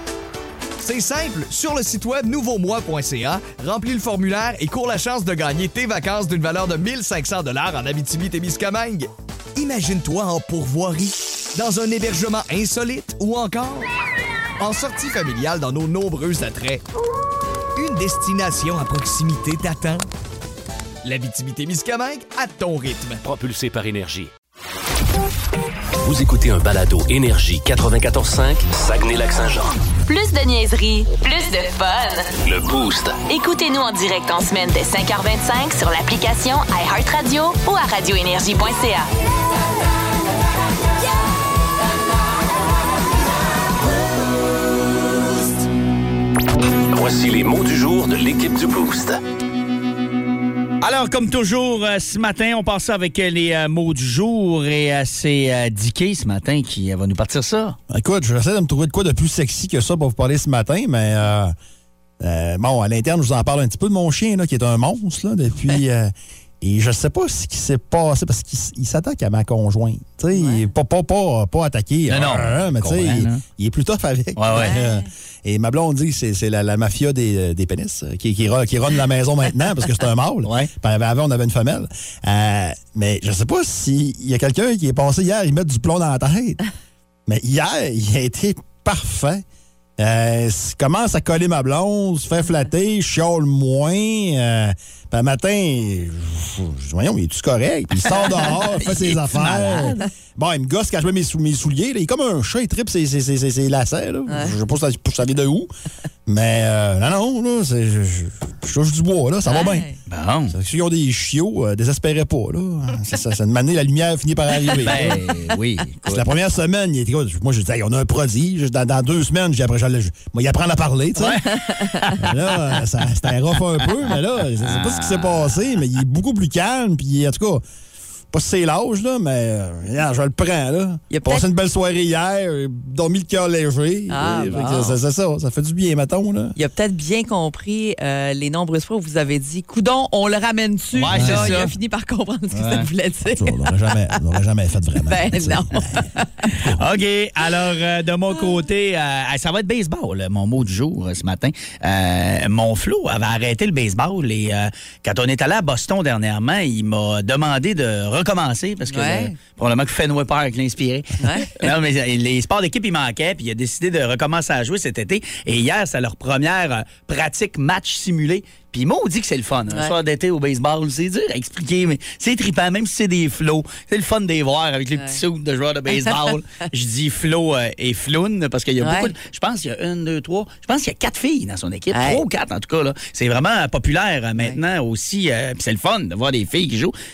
C'est simple, sur le site web nouveaumois.ca, remplis le formulaire et cours la chance de gagner tes vacances d'une valeur de 1500 dollars en Abitibi-Témiscamingue. Imagine-toi en pourvoirie, dans un hébergement insolite ou encore en sortie familiale dans nos nombreux attraits. Une destination à proximité t'attend. L'Abitibi-Témiscamingue à ton rythme. propulsé par énergie. Vous écoutez un balado Énergie 94.5, Saguenay-Lac-Saint-Jean. Plus de niaiserie, plus de fun. Le Boost. Écoutez-nous en direct en semaine dès 5h25 sur l'application iHeartRadio ou à radioénergie.ca. Voici les mots du jour de l'équipe du Boost. Alors, comme toujours, euh, ce matin, on passe ça avec euh, les euh, mots du jour et euh, c'est euh, Dicky ce matin qui euh, va nous partir ça. Écoute, j'essaie de me trouver de quoi de plus sexy que ça pour vous parler ce matin, mais euh, euh, bon, à l'interne, je vous en parle un petit peu de mon chien, là, qui est un monstre, là, depuis. euh, et je sais pas ce qui s'est passé, parce qu'il s- il s'attaque à ma conjointe. Tu sais, il est pas, pas, pas, pas attaqué. Non, non, euh, mais je tu sais, comprends, il, là. il est plus tough avec. Ouais, ouais. Euh, et ma blonde dit que c'est c'est la, la mafia des, euh, des pénis euh, qui, qui, ro- qui run la maison maintenant parce que c'est un mâle. Ouais. Puis avant, on avait une femelle. Euh, mais je sais pas s'il y a quelqu'un qui est passé hier, il met du plomb dans la tête. Mais hier, il a été parfait. Euh, s- commence à coller ma blonde, se fait flatter, chiale moins. Euh, puis le matin, je- je- voyons, il est-tu correct? Puis il sort dehors, fait ses affaires. Bon, il me gosse quand je mets mes, sou- mes souliers. là. Il est comme un chat, il tripe ses, ses- ses- ses- ses lacets. là. Je sais pas si ça- je savais de où. Mais euh, non, non, là, c'est- je, je, je touche du bois, là, ça va bien. Bon. Ceux qui ont des chiots, euh, désespérez pas. Là. C'est ça, c'est une manière, la lumière finit par arriver. Ben oui. écoute. C'est la première semaine, il était quoi? Moi, je disais, on a un prodige. Dans, dans deux semaines, j'ai après, j'allais- je- moi, il apprend à parler, tu sais. Mais Là, euh, ça, c'était rough un peu, mais là, je sais pas ce qui s'est passé, mais il est beaucoup plus calme, puis en tout cas, pas si c'est l'âge, là, mais euh, regarde, je le prends, là. Il a passé peut-être- une belle soirée hier, euh, dormi le cœur léger. Ah, Et- fait que bon. c'est, c'est ça, ça fait du bien, mettons, là. Il a peut-être bien compris euh, les nombreuses fois où vous avez dit Coudon, on le ramène dessus. Ouais, c'est ça. Il a fini par comprendre ce que ça voulait Tu vois, dire. on l'aurait jamais, on l'aurait jamais fait vraiment. Ben tu sais. non. OK. Alors, euh, de mon côté, euh, ça va être baseball, euh, mon mot du jour euh, ce matin. Euh, mon Flo avait arrêté le baseball et euh, quand on est allé à Boston dernièrement, il m'a demandé de recommencer parce que Ouais. euh, probablement que Fenway Park l'inspirait. Ouais. non, mais euh, les sports d'équipe, il manquait puis il a décidé de recommencer à jouer cet été. Et hier, c'est leur première euh, pratique match simulé. Puis dit que c'est le fun. Un Ouais. soir d'été au baseball, c'est dur à expliquer, mais c'est trippant, même si c'est des flots. C'est le fun des voir avec les petits Ouais. soupe de joueurs de baseball. je dis Flo euh, et Floun parce qu'il y a Ouais. beaucoup. de- je pense qu'il y a une, deux, trois. Je pense qu'il y a quatre filles dans son équipe. Ouais. Trois ou quatre, en tout cas. là. C'est vraiment euh, populaire euh, maintenant aussi. euh, puis c'est le fun de voir des filles qui jouent.